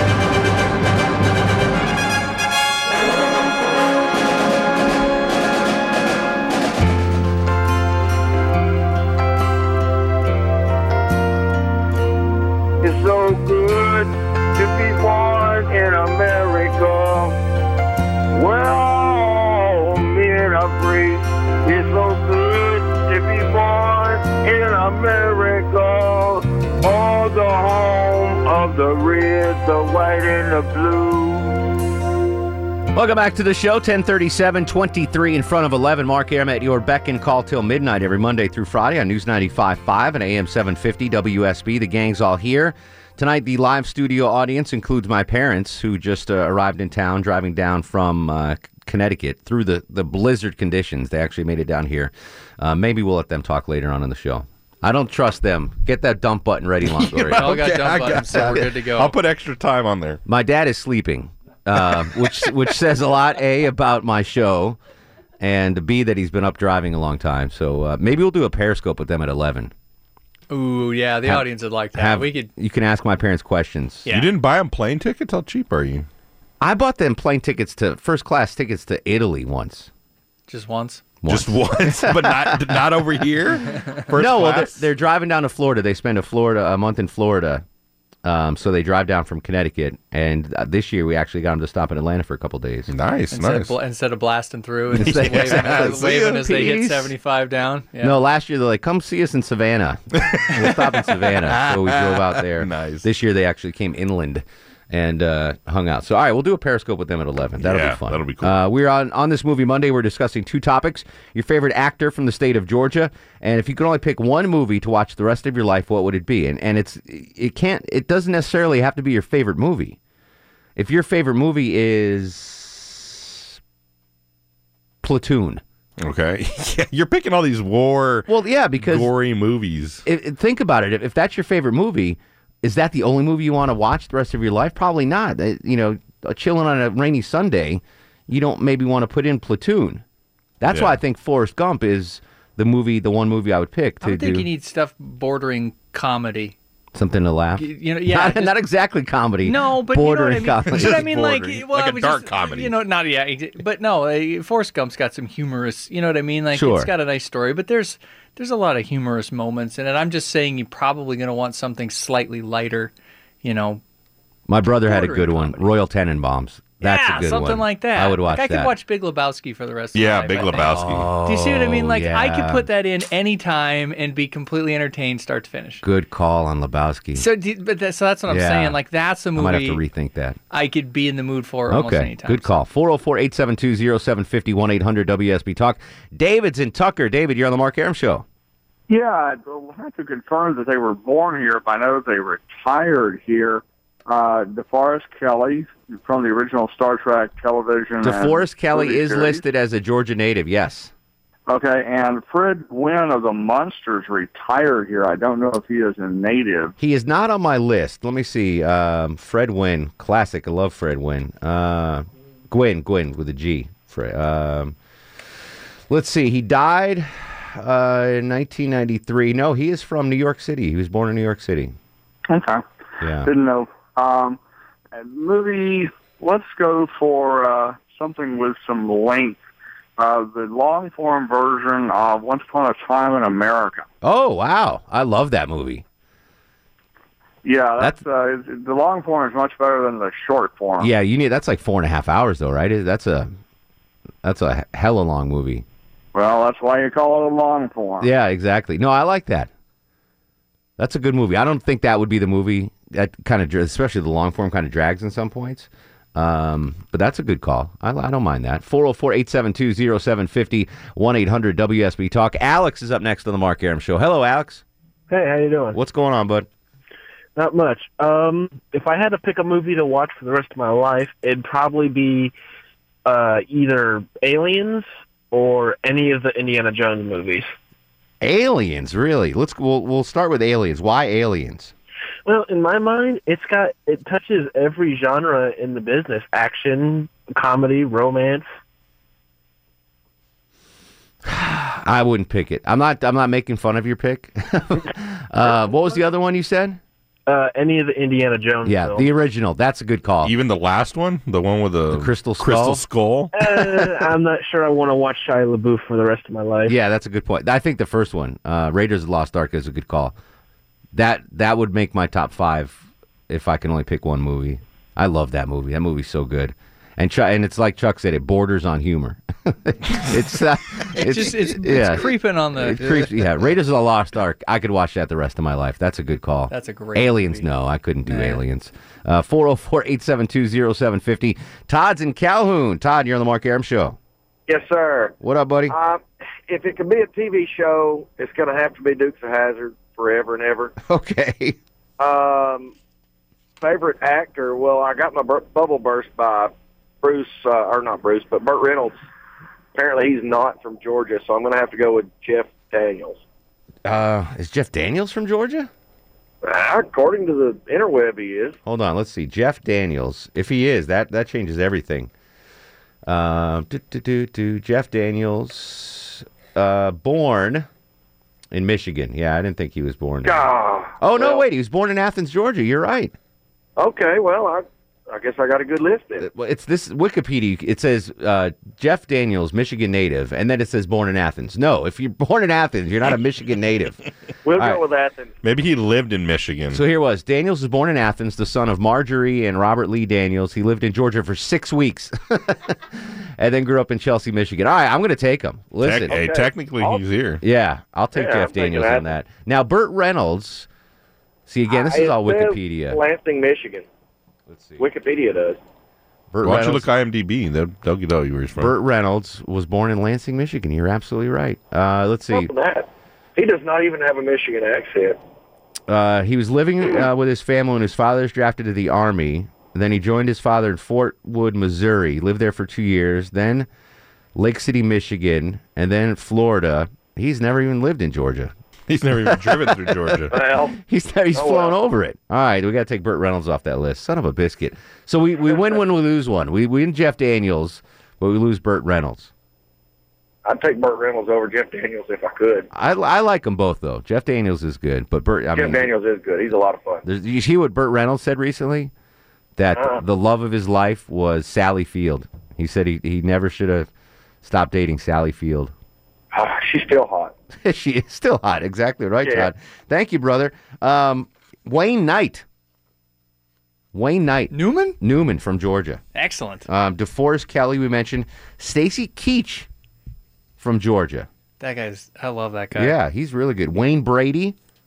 It's so good to be born in America, where all men are free. It's so good to be born in America, all the home of the red, the white, and the blue. Welcome back to the show. 1037, 23 in front of 11. Mark Aram at your beck and call till midnight every Monday through Friday on News 95.5 and AM 750 WSB. The gang's all here. Tonight, the live studio audience includes my parents, who just uh, arrived in town driving down from uh, Connecticut through the, the blizzard conditions. They actually made it down here. Uh, maybe we'll let them talk later on in the show. I don't trust them. Get that dump button ready, Longoria. We all got Okay, I dumb got buttons, so we're good to go. I'll put extra time on there. My dad is sleeping, uh, which which says a lot. A about my show, and B that he's been up driving a long time. So uh, maybe we'll do a Periscope with them at eleven. Ooh, yeah, the audience would like that. Have- we could. you can ask my parents questions. Yeah. You didn't buy them plane tickets? How cheap are you? I bought them plane tickets to first class tickets to Italy once. Just once. Just once, but not not over here. First no, well, they're, class? they're driving down to Florida. They spend a Florida a month in Florida, um, so they drive down from Connecticut. And uh, this year, we actually got them to stop in Atlanta for a couple days. nice, Instead, nice. of, bl- instead of blasting through and just Instead- waving, See waving ya, as they hit peace. 75 down. Yeah. No, last year they're like, come see us in Savannah. we'll stop in Savannah. So we drove out there. Nice. This year they actually came inland and uh, hung out. So, all right, we'll do a Periscope with them at 11. That'll Yeah, be fun. that'll be cool. Uh, we're on, on this movie Monday. We're discussing two topics your favorite actor from the state of Georgia. And if you could only pick one movie to watch the rest of your life, what would it be? And, and it's it can't it doesn't necessarily have to be your favorite movie. If your favorite movie is Platoon. okay, yeah, you're picking all these war Well, yeah, because gory movies. it, it- think about it. If, if that's your favorite movie, is that the only movie you want to watch the rest of your life? Probably not. Uh, You know, uh, chilling on a rainy Sunday, you don't maybe want to put in Platoon. That's why Yeah. I think Forrest Gump is the movie, the one movie I would pick I to would think do you need stuff bordering comedy. something to laugh. You- you know, yeah, not, just- not exactly comedy. No, but bordering you know what I mean. comedy. But I mean, like, Bordering. well, Like a I was dark just- uh, comedy. You know, not yeah, ex- but no. Uh, Forrest Gump's got some humorous. You know what I mean? Like, Sure. it's got a nice story, but there's there's a lot of humorous moments in it. I'm just saying, you're probably going to want something slightly lighter. You know, My brother had a Bordering good one, Royal Tenenbaums. That's yeah, a good something one. like that. I would watch Like, I that. could watch Big Lebowski for the rest of my Yeah, life. Big I think. Lebowski. Do you see what I mean? Like I could Oh, yeah. put that in any time and be completely entertained, start to finish. Good call on Lebowski. So, do, but that, so that's what I'm Yeah. saying. Like that's a movie I might have to rethink that. I could be in the mood for almost Okay, any time. good call. 404-872-0750, 800 wsb Talk. David's in Tucker. David, you're on the Mark Aram Show. Yeah, we'll have to confirm that they were born here, but I know they retired here. Uh, DeForest Kelly from the original Star Trek television. and DeForest Kelly movie is series. listed as a Georgia native, yes. Okay, and Fred Gwynn of the Monsters retired here. I don't know if he is a native. He is not on my list. Let me see. Um, Fred Wynn, classic. I love Fred Wynn. Uh, Gwyn, Gwyn with a G. Fred. Um, let's see. He died uh, in 1993. No, he is from New York City. He was born in New York City. Okay. Yeah. Didn't know. Um, and movie. Let's go for uh, something with some length. Uh, the long form version of Once Upon a Time in America. Oh, wow. I love that movie. Yeah, that's, uh, it's- the long form is much better than the short form. Yeah, you need that's like four and a half hours though, right? That's a that's a hella long movie. Well, that's why you call it a long form. Yeah, exactly. No, I like that. That's a good movie. I don't think that would be the movie that kind of, especially the long form, kind of drags in some points. Um, but that's a good call. I, I don't mind that. 404 872 0750 1 800 WSB Talk. Alex is up next on the Mark Aram Show. Hello, Alex. Hey, how you doing? What's going on, bud? Not much. Um, if I had to pick a movie to watch for the rest of my life, it'd probably be uh, either Aliens or any of the Indiana Jones movies. Aliens, really? Let's we'll, we'll start with aliens. Why aliens? Well, in my mind, it's got it touches every genre in the business: action, comedy, romance. I wouldn't pick it. I'm not. I'm not making fun of your pick. uh, what was the other one you said? Uh, any of the Indiana Jones. Yeah, films. the original. That's a good call. Even the last one, the one with the, crystal crystal skull. uh, I'm not sure I want to watch Shia LaBeouf for the rest of my life. Yeah, that's a good point. I think the first one, uh, Raiders of the Lost Ark, is a good call. That that would make my top five if I can only pick one movie. I love that movie. That movie's so good. And Chuck, and it's like Chuck said, it borders on humor. it's, uh, It's just- it's- it's creeping on the- It creeps, Uh, yeah, Raiders of the Lost Ark. I could watch that the rest of my life. That's a good call. That's a great Aliens. No, I couldn't do aliens. Uh, Four zero four eight seven two zero seven fifty. Todd's in Calhoun. Todd, you're on the Mark Aram show. Yes, sir. What up, buddy? Uh, if it could be a TV show, it's going to have to be Dukes of Hazard forever and ever. Okay. Um, favorite actor? Well, I got my bur- bubble burst by Bruce, uh, or not Bruce, but Burt Reynolds. Apparently, he's not from Georgia, so I'm going to have to go with Jeff Daniels. Uh, is Jeff Daniels from Georgia? Uh, according to the interweb, he is. Hold on, let's see. Jeff Daniels, if he is, that that changes everything. Uh, do, do, do, do. Jeff Daniels, uh, born in Michigan. Yeah, I didn't think he was born. There. Ah, Oh no, wait, he was born in Athens, Georgia. You're right. okay. Well, I, I guess I got a good list then. Well, It's this Wikipedia. It says uh, Jeff Daniels, Michigan native, and then it says born in Athens. No, if you're born in Athens, you're not a Michigan native. We'll All go right. with that then. Maybe he lived in Michigan. So here was Daniels was born in Athens, the son of Marjorie and Robert Lee Daniels. He lived in Georgia for six weeks, and then grew up in Chelsea, Michigan. All right, I'm going to take him. Listen, Tec- hey, technically he's here. yeah, I'll take Yeah, I'm Jeff taking Daniels on that. Now Burt Reynolds. See again, this Uh, is it all says Wikipedia. Lansing, Michigan. Let's see. Wikipedia does. Burt Why don't you Reynolds- look IMDb? They'll, they'll get out you where he's from. Burt Reynolds was born in Lansing, Michigan. You're absolutely right. Uh, let's see. Look at that. He does not even have a Michigan accent. Uh, he was living uh, with his family when his father was drafted to the army. Then he joined his father in Fort Wood, Missouri. Lived there for two years. Then Lake City, Michigan, and then Florida. He's never even lived in Georgia. He's never even driven through Georgia. Well, he's he's oh, flown well. over it. All right, we got to take Burt Reynolds off that list. Son of a biscuit. So we, we win one, we lose one. We we win Jeff Daniels, but we lose Burt Reynolds. I'd take Burt Reynolds over Jeff Daniels if I could. I, I like them both though. Jeff Daniels is good, but Burt. I Jeff mean, Daniels is good. He's a lot of fun. There's, you see what Burt Reynolds said recently? That Uh-uh. the love of his life was Sally Field. He said he, he never should have stopped dating Sally Field. Ah, she's still hot. she is still hot. Exactly right, Yeah. Todd. Thank you, brother. Um, Wayne Knight. Wayne Knight. Newman? Newman from Georgia. Excellent. Um, DeForest Kelly, we mentioned. Stacy Keach from Georgia. That guy's. I love that guy. Yeah, he's really good. Wayne Brady